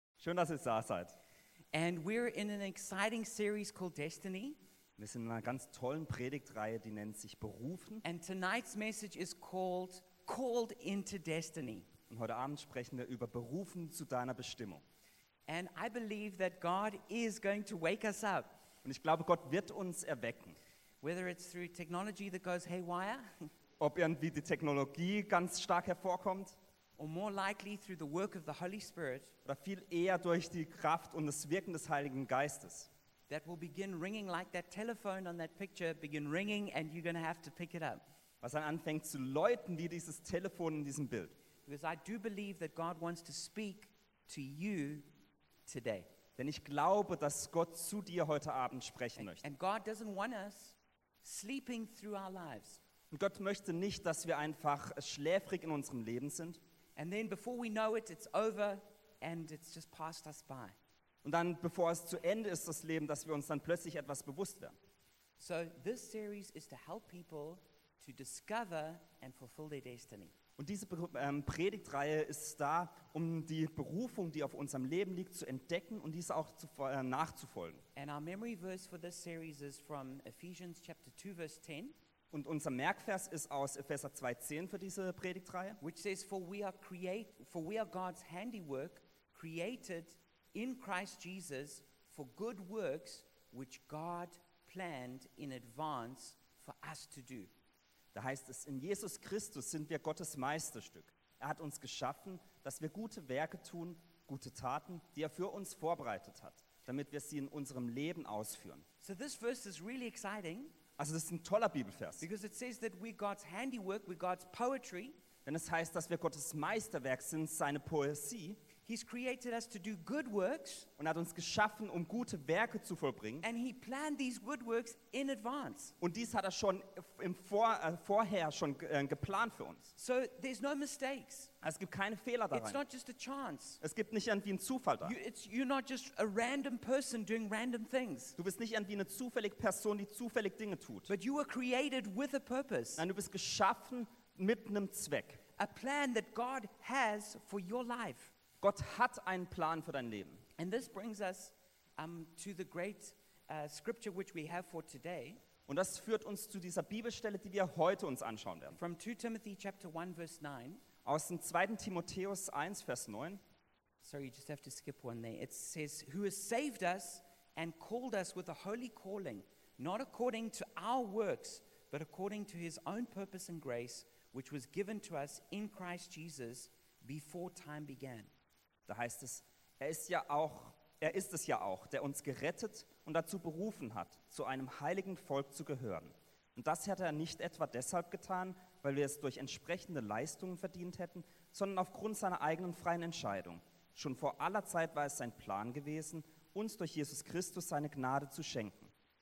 Schön, dass ihr da seid. And we're in an exciting series called Destiny. Wir sind in einer ganz tollen Predigtreihe, die nennt sich Berufen. And tonight's message is called Called into Destiny. Und heute Abend sprechen wir über Berufen zu deiner Bestimmung. And I believe that God is going to wake us up, Und ich glaube, Gott wird uns erwecken. whether it's through technology that goes haywire, Ob irgendwie die Technologie ganz stark hervorkommt or more likely through the work of the Holy Spirit oder viel eher durch die Kraft und das Wirken des Heiligen Geistes. that will begin ringing like that telephone on that picture, begin ringing, and you're going to have to pick it up. Was dann anfängt zu läuten wie dieses Telefon in diesem Bild. Because I do believe that God wants to speak to you today. Denn ich glaube, dass Gott zu dir heute Abend sprechen And, möchte. and God doesn't want us sleeping through our lives. Und Gott möchte nicht, dass wir einfach schläfrig in unserem Leben sind. And then before we know it, it's over and it's just passed us by. Und dann, bevor es zu Ende ist, das Leben, dass wir uns dann plötzlich etwas bewusst werden. So, this series is to help people to discover and fulfill their destiny. Und diese Be- ähm, Predigtreihe ist da, um die Berufung, die auf unserem Leben liegt, zu entdecken und diese auch zu, ver- äh, nachzufolgen. And our memory verse for this series is from Ephesians chapter 2, verse 10, Und unser Merkvers ist aus Epheser 2,10 für diese Predigtreihe. which says, For we are create for we are God's handiwork, created in Christ Jesus for good works which God planned in advance for us to do. Da heißt es, in Jesus Christus sind wir Gottes Meisterstück. Er hat uns geschaffen, dass wir gute Werke tun, gute Taten, die er für uns vorbereitet hat, damit wir sie in unserem Leben ausführen. So this verse is really exciting Also das ist ein toller Bibelvers, because it says that we're God's handiwork, we're God's poetry. denn es heißt, dass wir Gottes Meisterwerk sind, seine Poesie, He's created us to do good works, und hat uns geschaffen, um gute Werke zu vollbringen. and He planned these good works in advance. Und dies hat er schon im Vor, äh, vorher schon ge- äh, geplant für uns. So there's no mistakes. Also es gibt keine Fehler It's darin. not just a chance. Es gibt nicht irgendwie einen Zufall da. You, it's, you're not just a random person doing random things, Du bist nicht irgendwie eine zufällige Person, die zufällig Dinge tut. but you were created with a purpose, Nein, du bist geschaffen mit einem Zweck. a plan that God has for your life. Gott hat einen Plan für dein Leben. And this brings us um, to the great uh, scripture which we have for today Und das führt uns zu dieser Bibelstelle, die wir heute uns anschauen werden. from 2 Timothy chapter 1 verse 9. Aus dem 2. Timotheus 1, Vers 9. Sorry, you just have to skip one there. It says, Who has saved us and called us with a holy calling, not according to our works, but according to his own purpose and grace, which was given to us in Christ Jesus before time began. Da heißt es, er ist ja auch, er ist es ja auch, der uns gerettet und dazu berufen hat, zu einem heiligen Volk zu gehören. Und das hat er nicht etwa deshalb getan, weil wir es durch entsprechende Leistungen verdient hätten, sondern aufgrund seiner eigenen freien Entscheidung. Schon vor aller Zeit war es sein Plan gewesen, uns durch Jesus Christus seine Gnade zu schenken.